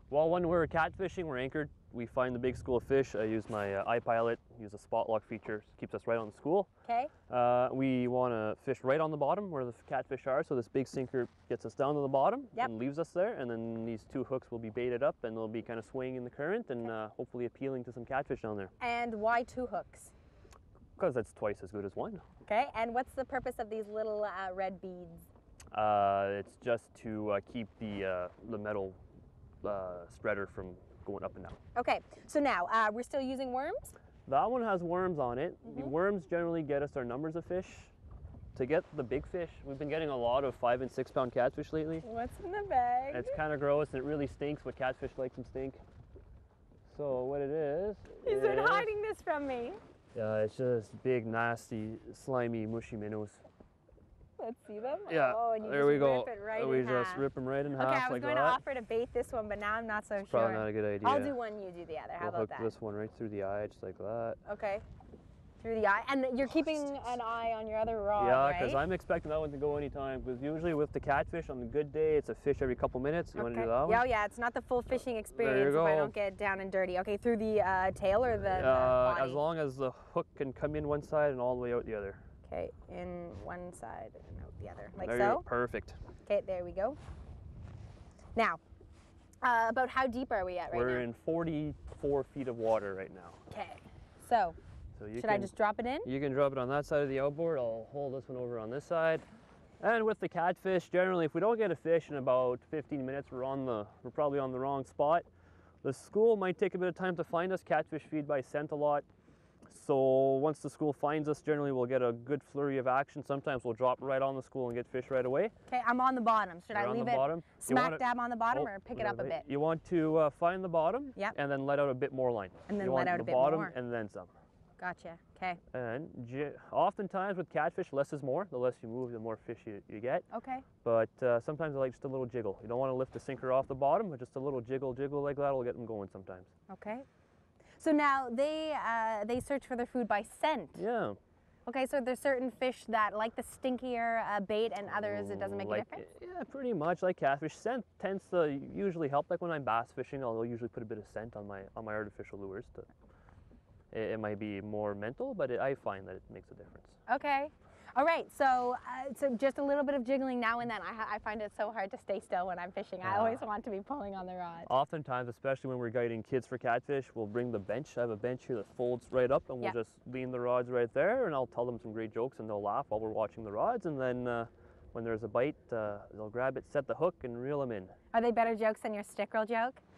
Well, when we're catfishing, we're anchored. We find the big school of fish. I use my uh, iPilot, use a spot lock feature, keeps us right on the school. Okay, Uh, we want to fish right on the bottom where the catfish are, so this big sinker gets us down to the bottom Yep. and leaves us there, and then these two hooks will be baited up and they'll be kind of swaying in the current and uh, hopefully appealing to some catfish down there. and why two hooks? Because that's twice as good as one. Okay, and what's the purpose of these little uh, red beads? Uh, it's just to uh, keep the, uh, the metal uh, spreader from going up and down. Okay, so now uh, we're still using worms? That one has worms on it. The Mm-hmm. worms generally get us our numbers of fish. To get the big fish, we've been getting a lot of five and six pound catfish lately. What's in the bag? It's kind of gross and it really stinks, but catfish like them stink. So what it is? He's been hiding this from me. Yeah, it's just big, nasty, slimy, mushy minnows. Let's see them. Yeah, Oh, and you there just we go. rip it right we in just half. rip them right in half. Okay, I was like going that. to offer to bait this one, but now I'm not so sure. Probably not a good idea. I'll do one, you do the other. How we'll about hook that? this one right through the eye, just like that. Okay. Through the eye. And you're keeping an eye on your other rod, yeah, right? because I'm expecting that one to go anytime. Because usually with the catfish on the good day, it's a fish every couple minutes. You want to do that one? Yeah, oh, yeah, it's not the full fishing experience if I don't get down and dirty. Okay, through the uh, tail or the, the Uh, body? as long as the hook can come in one side and all the way out the other. Okay, in one side and out the other. Like there you so? Perfect. Okay, there we go. Now, uh, about how deep are we at right now? We're in 44 feet of water right now. Okay, so So you should can, I just drop it in? You can drop it on that side of the outboard. I'll hold this one over on this side. And with the catfish, generally, if we don't get a fish in about 15 minutes, we're on the we're probably on the wrong spot. The school might take a bit of time to find us. Catfish feed by scent a lot. So once the school finds us, generally we'll get a good flurry of action. Sometimes we'll drop right on the school and get fish right away. Okay, I'm on the bottom. Should I You're on leave the it bottom. Smack want it- dab on the bottom Oh, or pick it up a bit? You want to uh, find the bottom Yep. and then let out a bit more line. And then you let out the a bit bottom more. and then some. Gotcha. Okay. And oftentimes with catfish, less is more. The less you move, the more fish you, you get. Okay. But uh, sometimes I like just a little jiggle. You don't want to lift the sinker off the bottom, but just a little jiggle, jiggle like that will get them going sometimes. Okay. So now they uh, they search for their food by scent. Yeah. Okay, so there's certain fish that like the stinkier uh, bait, and others it doesn't make like, a difference. Yeah, pretty much like catfish. Scent tends to usually help. Like when I'm bass fishing, I'll usually put a bit of scent on my on my artificial lures. To, it, it might be more mental, but it, I find that it makes a difference. Okay. All right. So uh, so just a little bit of jiggling now and then. I, I find it so hard to stay still when I'm fishing. I Ah. always want to be pulling on the rod. Oftentimes, especially when we're guiding kids for catfish, we'll bring the bench. I have a bench here that folds right up, and we'll Yeah. just lean the rods right there, and I'll tell them some great jokes, and they'll laugh while we're watching the rods. And then uh, when there's a bite, uh, they'll grab it, set the hook, and reel them in. Are they better jokes than your stick roll joke?